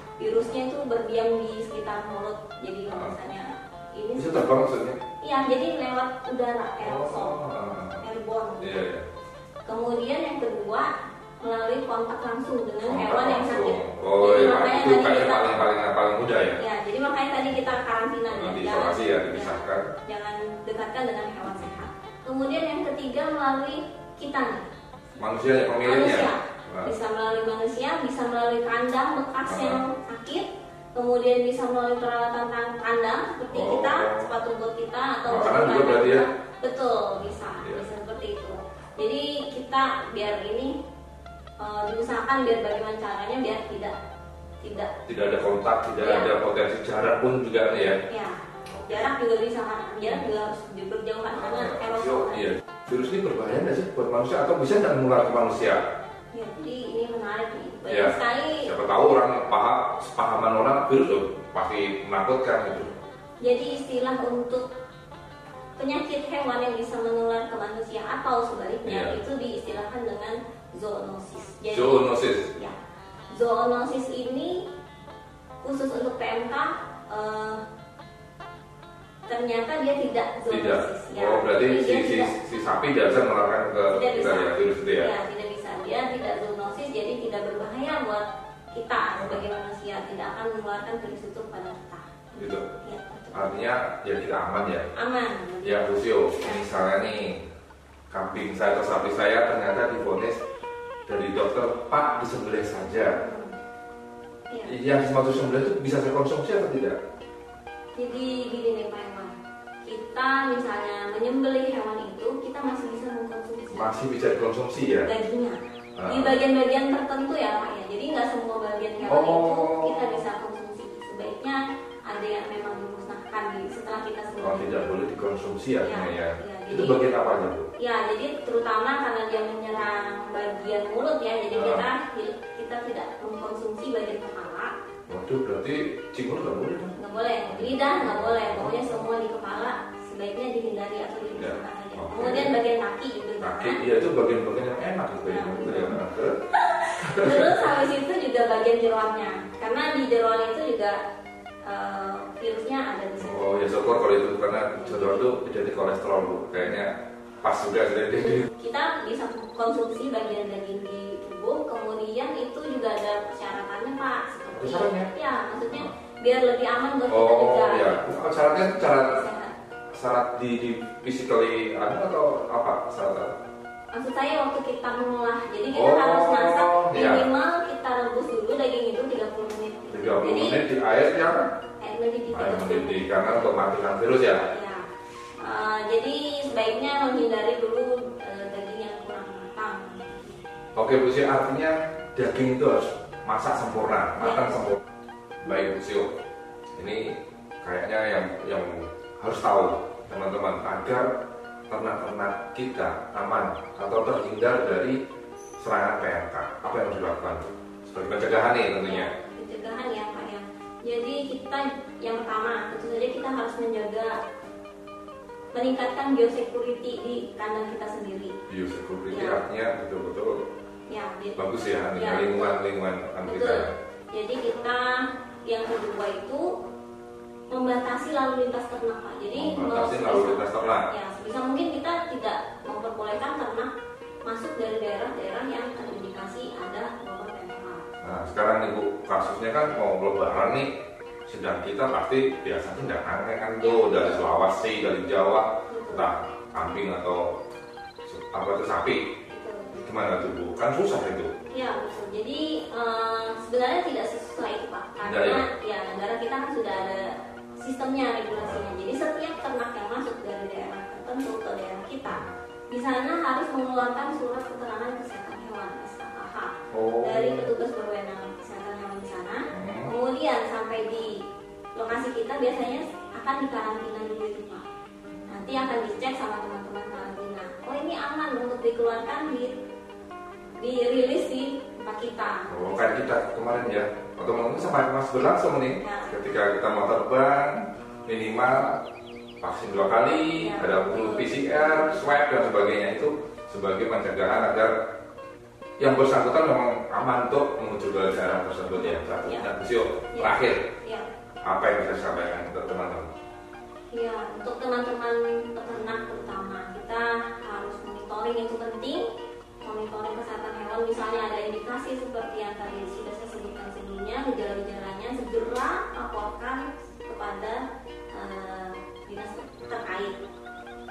virusnya itu berdiam di sekitar mulut. Terbang maksudnya? Iya, jadi lewat udara aerosol, Oh, ah. airborne. Iya, iya. Kemudian yang kedua melalui kontak langsung dengan Kontak hewan yang sakit. Oh Jadi iya, makanya itu tadi kita paling paling paling mudah ya. ya, jadi makanya tadi kita karantina ya. Jangan- isolasi ya dipisahkan. Jangan dekatkan dengan hewan sehat. Kemudian yang ketiga melalui kita nih, Manusia ya pemiliknya. manusia. Nah, Bisa melalui manusia, bisa melalui kandang bekas Ah. yang sakit, kemudian bisa melalui peralatan tan- kandang seperti Oh. kita, sepatu bot kita atau Makanan juga berarti ya? Betul, bisa, Iya. bisa seperti itu. Jadi kita biar ini eh, diusahakan biar bagaimana caranya biar tidak tidak tidak ada kontak, tidak Iya. ada potensi jarak pun juga nih ya. ya jarak juga bisa kan jarak juga harus berjauhan karena aerosol kan. Iya. Virus ini berbahaya nggak sih buat manusia atau bisa nggak menular ke manusia? Ya, jadi ini menarik nih banyak Iya. sekali Siapa tahu orang paham, sepahaman orang virus tuh pasti menakutkan gitu. jadi istilah untuk penyakit hewan yang bisa menular ke manusia atau sebaliknya Iya. itu diistilahkan dengan zoonosis jadi Zoonosis. ya zoonosis ini khusus untuk PMK eh, ternyata dia tidak Tidak. zoonosis ya Oh berarti si, si, tidak si sapi tidak bisa menularkan ke tidak kita bisa ya virus itu ya. Ya, tidak bisa dia tidak zoonosis jadi tidak berbahaya buat kita sebagai manusia tidak akan menularkan virus itu kepada kita Gitu. ya, betul. Artinya ya kita aman ya. aman Ya Lucio, misalnya nih kambing saya atau sapi saya ternyata divonis dari dokter Pak disembelih saja. Ya. Yang semacam sembelih itu bisa saya konsumsi atau tidak? Jadi gini nih Pak Iwan, kita misalnya menyembelih hewan itu kita masih bisa mengkonsumsi Masih bisa dikonsumsi ya? dagingnya Ah. di bagian-bagian tertentu ya Pak ya. Jadi nggak semua bagian hewan Oh. itu kita bisa konsumsi. Sebaiknya ada yang memang dimusnahkan di setelah kita Oh sembelih. tidak boleh dikonsumsi Ya, ya. ya, Itu jadi- bagian apa aja Bu? Ya, jadi terutama karena dia menyerang bagian mulut ya, jadi Ah. kita kita tidak mengkonsumsi bagian kepala, Waduh berarti cinggur nggak boleh nggak boleh, lidah nggak boleh, pokoknya semua di kepala sebaiknya dihindari atau dimusnahkan Ya, Kemudian bagian kaki juga Kaki, iya itu bagian-bagian yang enak gitu ya. Nah, Gitu betul. ya. Nah, terus? Habis itu juga bagian jeroannya, karena di jeroan itu juga eh, virusnya ada di situ. Oh ya syukur kalau itu karena jodoh itu identik kolesterol bu. Kayaknya pas juga jadi. Kita bisa konsumsi bagian daging di tubuh, kemudian itu juga ada persyaratannya pak, seperti Ada syaratnya? ya maksudnya biar lebih aman buat kita Oh juga. ya, Kalau syaratnya syarat Sehat. Syarat di, di physically anu atau apa syarat? Maksud saya waktu kita mengolah, jadi kita Oh, harus masak iya. minimal kita rebus dulu daging itu 30 menit. 30 jadi, menit di air yang air mendidih air 30 menit. mendidih karena untuk matikan virus ya. Ya. Eh, jadi sebaiknya menghindari dulu eh, daging yang kurang matang. Oke Bu Sio, artinya daging itu harus masak sempurna, matang Ya. sempurna. Baik Bu Sio, ini kayaknya yang yang harus tahu teman-teman agar ternak-ternak kita aman atau terhindar dari serangan PMK. Apa yang harus dilakukan? Sebagai pencegahan nih tentunya. pencegahan ya Pak ya. Jadi kita yang pertama tentu saja kita harus menjaga meningkatkan biosecurity di kandang kita sendiri. Biosecurity Ya. artinya betul-betul Ya, bagus ya, Ya. lingkungan lingkungan kita. betul. Jadi kita yang kedua itu membatasi lalu lintas ternak Pak. Jadi Membatasi mau lalu lintas ternak. Ya, sebisa mungkin kita tidak memperbolehkan ternak masuk dari daerah-daerah yang terindikasi ada wabah PMK. Nah sekarang ibu kasusnya kan mau lebaran nih sedang kita pasti biasanya datangnya kan tuh dari Sulawesi dari Jawa entah kambing atau apa itu sapi gimana tuh bu kan susah itu Ya betul. Jadi eh, sebenarnya tidak sesusah itu pak, karena ya negara kita kan sudah ada sistemnya regulasinya. Jadi setiap ternak yang masuk dari daerah tertentu ke daerah kita, di sana harus mengeluarkan surat keterangan kesehatan hewan (SKKH) oh dari petugas berwenang kesehatan hewan di sana. Hmm. Kemudian sampai di lokasi kita biasanya akan dikarantina dulu itu pak. Nanti akan dicek sama teman-teman karantina. Oh ini aman untuk dikeluarkan di dirilis di kita. Oh, kayak kita kemarin ya, mungkin sampai masih berlangsung nih. Ya. Ketika kita mau terbang, minimal vaksin dua kali, Ya. ada perlu PCR, swab dan sebagainya itu sebagai pencegahan agar yang bersangkutan memang aman untuk menuju ke daerah tersebut ya. Satu. Ya. Nah, Ya. terakhir Ya, apa yang bisa disampaikan untuk teman-teman? ya untuk teman-teman peternak terutama kita harus monitoring itu penting. Monitoring kesehatan hewan, misalnya ada indikasi seperti yang tadi sudah saya sebutkan sebelumnya, gejala-gejalanya segera laporkan kepada eh, dinas terkait.